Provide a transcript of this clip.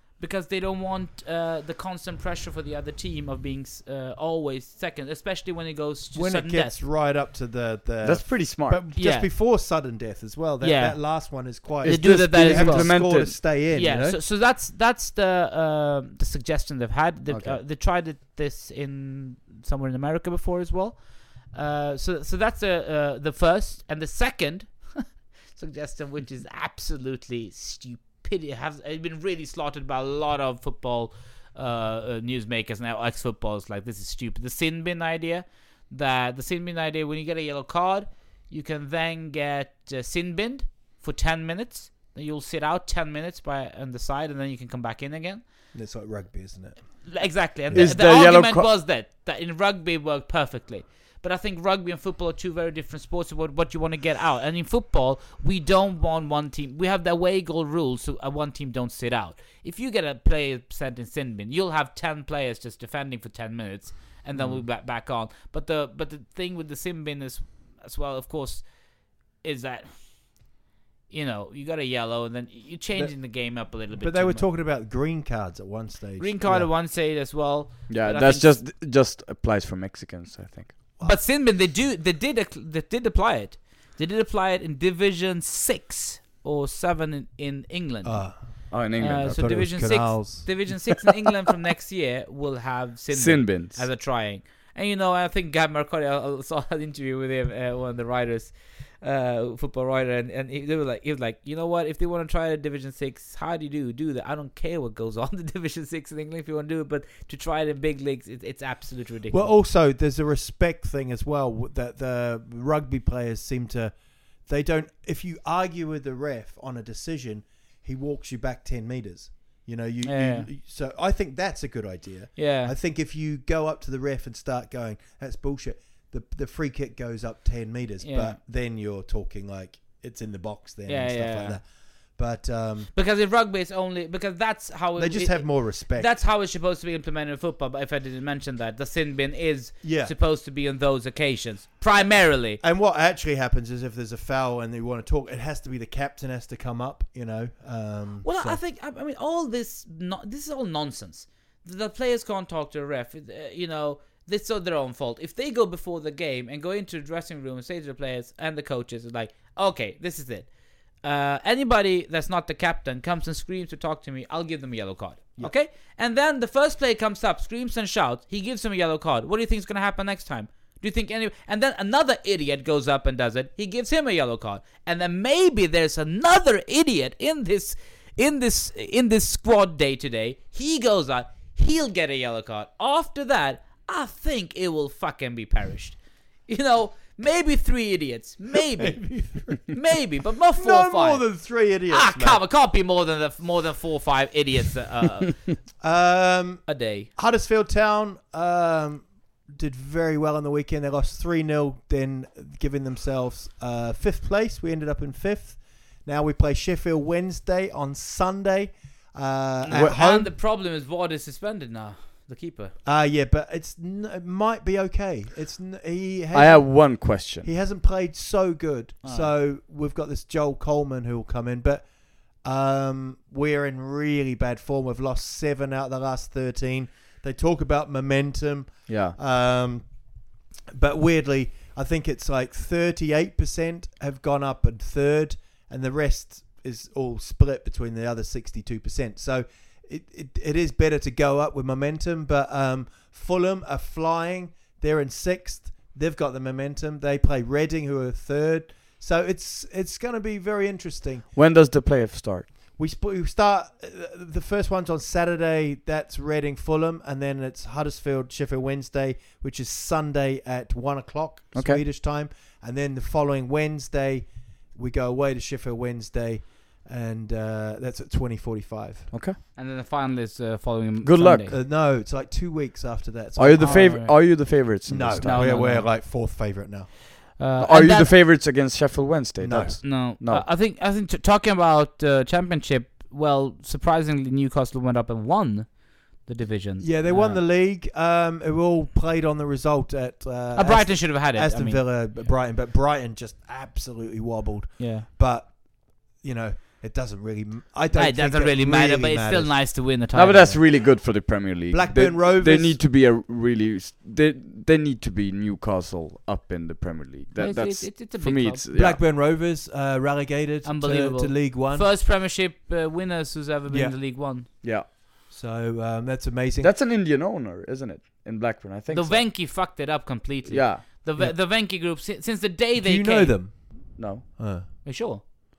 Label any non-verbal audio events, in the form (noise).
because they don't want uh, the constant pressure for the other team of being s- uh, always second, especially when it goes to when it sudden gets death. right up to the, the That's pretty smart. But just Yeah. before sudden death as well. That, Yeah. that last one is quite. They do that- that you as have well. to score to Implemented. stay in. Yeah, you know? so, so that's that's the uh, the suggestion they've had. They've, Okay. uh, they tried it, this in somewhere in America before as well. Uh, so so that's the uh, the first and the second (laughs) suggestion, which is absolutely stupid. It has it's been really slaughtered by a lot of football uh, uh, newsmakers now, ex footballers. Like this is stupid. The sin bin idea, that the sin bin idea. When you get a yellow card, you can then get uh, sin binned for ten minutes. Then You'll sit out ten minutes by on the side, and then you can come back in again. It's like rugby, isn't it? Exactly. And Is the, the the yellow argument ca- was that that in rugby it worked perfectly. But I think rugby and football are two very different sports. What what you want to get out, and in football we don't want one team. We have the away goal rule, so uh, one team don't sit out. If you get a player sent in sin bin, you'll have ten players just defending for ten minutes, and Mm. then we'll be back, back on. But the but the thing with the sin bin is, as well, of course, is that you know you got a yellow, and then you're changing the game up a little bit. But they too were much. talking about green cards at one stage. Green card Yeah. at one side as well. Yeah, But I that's think- just just applies for Mexicans, I think. But Sinbin, they do, they did, ac- they did apply it. They did apply it in Division Six or Seven in, in England. Ah. Oh, in England, I Uh, so thought it was Division canals. Six, Division Six in England from next year will have sin, Sin bin bins. as a trying. And you know, I think Gab Marcotti, I I saw an interview with him, uh, one of the writers, uh, football writer, and, and he, they were like, he was like, you know what? If they want to try the Division Six, how do you do do that? I don't care what goes on in Division Six in England if you want to do it, but to try it in big leagues, it, it's absolutely ridiculous. Well, also there's a respect thing as well w- that the rugby players seem to. They don't. If you argue with the ref on a decision, he walks you back ten meters. You know, you, Yeah. you so I think that's a good idea. Yeah. I think if you go up to the ref and start going, that's bullshit. The the free kick goes up ten meters, Yeah. but then you're talking like it's in the box then Yeah, and stuff yeah. like that. But um, Because if rugby is only because that's how it, They just it- have more respect. That's how it's supposed to be implemented in football. But if I didn't mention that, the sin bin is Yeah. supposed to be on those occasions primarily. And what actually happens is if there's a foul and they want to talk, it has to be the captain has to come up. You know. Um, Well, so- I think I I mean all this. No, this is all nonsense. The players can't talk to a ref. uh, You know, it's all their own fault. If they go before the game and go into the dressing room and say to the players and the coaches, like, "Okay, this is it. Uh, anybody that's not the captain comes and screams to talk to me, I'll give them a yellow card." Okay, and then the first player comes up, screams and shouts. He gives him a yellow card. What do you think is going to happen next time? Do you think any? And then another idiot goes up and does it. He gives him a yellow card, and then maybe there's another idiot in this, in this, in this squad day today. He goes out. He'll get a yellow card. After that, I think it will fucking be perished. (laughs) You know, maybe three idiots, (laughs) maybe, maybe, but not four No or five. more than three idiots. Ah, mate. come, it can't be more than the, more than four or five idiots uh, um, a day. Huddersfield Town um, did very well on the weekend. They lost 3 0, then giving themselves uh, fifth place. We ended up in fifth. Now we play Sheffield Wednesday on Sunday. Uh, at and, home. and the problem is Ward is suspended now, the keeper. Uh, yeah, but it's n- it might be okay. It's n- he. Hasn't, I have one question. He hasn't played so good, Ah. Oh. so we've got this Joel Coleman who will come in, but um, we're in really bad form. We've lost seven out of the last thirteen. They talk about momentum. Yeah. Um, but weirdly, I think it's like thirty-eight percent have gone up and third, and the rest is all split between the other sixty-two percent. So it, it, it is better to go up with momentum, but um, Fulham are flying. They're in sixth. They've got the momentum. They play Reading, who are third. So it's it's going to be very interesting. When does the playoff start? We, sp- we start uh, the first one's on Saturday. That's Reading Fulham, and then it's Huddersfield Sheffield Wednesday, which is Sunday at one o'clock Okay. Swedish time, and then the following Wednesday we go away to Sheffield Wednesday, and uh, that's at twenty forty five. Okay. And then the final is uh, following. Good luck. Sunday. uh, Uh, no, it's like two weeks after that. Are you the Oh, favor- right. Are you the favorites? in No, this no, time? we're, we're like fourth favorite now. are Uh, and you the that- favorites against Sheffield Wednesday? That's- No, no. I- I think I think t- talking about uh, championship. Well, surprisingly, Newcastle went up and won the division. Yeah, they won the league. Um, it all played on the result at. Uh, Uh, Brighton should have had it, I Aston mean. Villa, but Brighton, but Brighton just absolutely wobbled. Yeah. but you know it doesn't really. m- I don't. It doesn't think it really matter, but it's still matters. nice to win the No, title. but that's really good for the Premier League. Blackburn they, They Rovers- need to be a really. s- They they need to be Newcastle up in the Premier League. That, It's- that's it's- it's a for big me. club. It's yeah. Blackburn Rovers uh, relegated to, unbelievable to League One. First Premiership uh, winners who's ever been Yeah. in the League One. yeah. So um, that's amazing. That's an Indian owner, isn't it? In Blackburn, I think. The so. Venki fucked it up completely. Yeah. The Ve- the Venki group si- since the day they Do you know came- them? No. Uh. Are you sure?